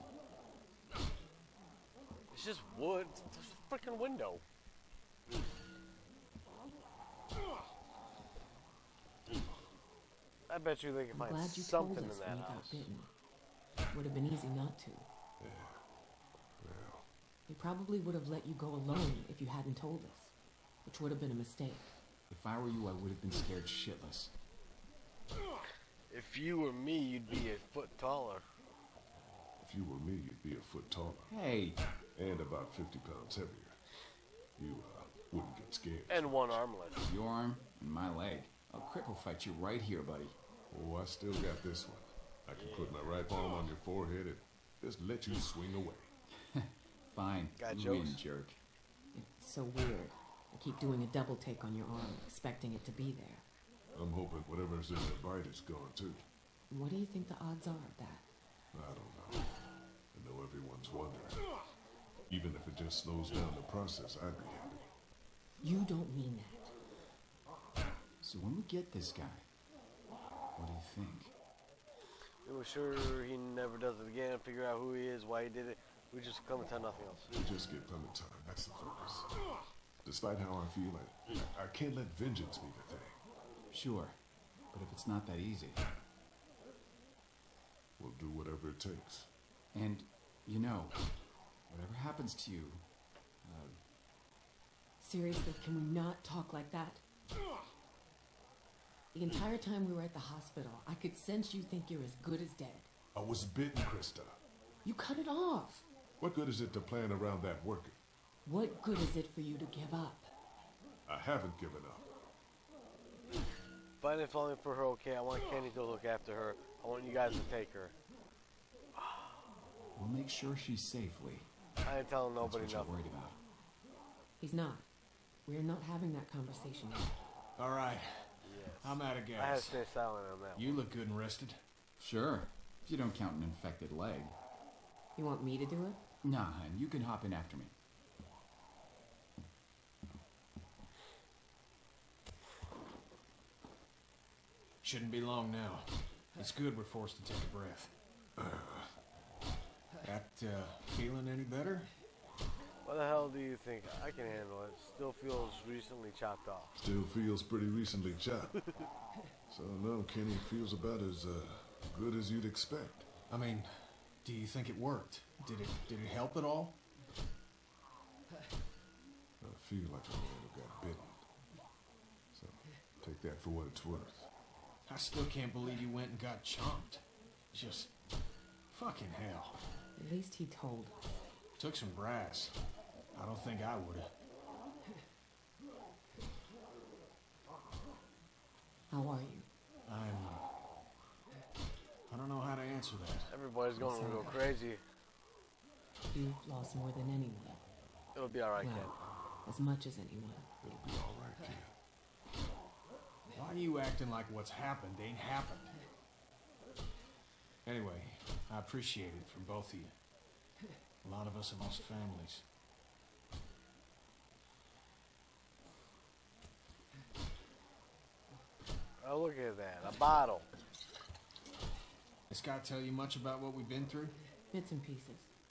It's just wood. It's a freaking window. I bet you they can I'm find glad you something told in us that when you house. got bitten. Would have been easy not to. Well, They probably would have let you go alone if you hadn't told us, which would have been a mistake. If I were you, I would have been scared shitless. If you were me, you'd be a foot taller. if you were me, you'd be a foot taller Hey, and about 50 pounds heavier. You uh, wouldn't get scared. And one armlet. your arm and my leg. I'll cripple fight you right here, buddy. Oh, I still got this one. I can put my right palm on your forehead and just let you swing away. Fine. Got you jokes? win, jerk. It's so weird. I keep doing a double take on your arm, expecting it to be there. I'm hoping whatever's in the bite is gone too. What do you think the odds are of that? I don't know. I know everyone's wondering. Even if it just slows down the process, I'd be happy. You don't mean that. So when we get this guy, what do you think? We were sure he never does it again, figure out who he is, why he did it. We just come and tell nothing else. We just get time. That's the focus. Despite how I feel, I, I can't let vengeance be the thing. Sure, but if it's not that easy, We'll do whatever it takes. and you know, whatever happens to you, uh, Seriously, can we not talk like that? The entire time we were at the hospital, I could sense you think you're as good as dead. I was bitten, Christa. You cut it off. What good is it to plan around that working? What good is it for you to give up? I haven't given up. Finding falling for her, okay. I want Kenny to look after her. I want you guys to take her. we'll make sure she's safe, Lee. I ain't telling That's nobody what you're worried about. He's not. We're not having that conversation yet. All right. Yes. I'm out of gas. I had to stay silent on that. You look good and rested. Sure, if you don't count an infected leg. You want me to do it? Nah, hun, you can hop in after me. Shouldn't be long now. It's good we're forced to take a breath. That uh, feeling any better? What the hell do you think? I can handle it. Still feels recently chopped off. Still feels pretty recently chopped. so no, Kenny feels about as uh, good as you'd expect. I mean, do you think it worked? Did it did it help at all? I feel like a man who got bitten. So take that for what it's worth. I still can't believe you went and got chomped. Just fucking hell. At least he told us. Took some brass. I don't think I would have. How are you? I'm. I don't know how to answer that. Everybody's going to go crazy. You've lost more than anyone. It'll be alright, well, kid. as much as anyone. It'll be all right, kid. Why are you acting like what's happened ain't happened? Anyway, I appreciate it from both of you. A lot of us have lost families. Oh, look at that. A bottle. This guy tell you much about what we've been through? Bits and pieces.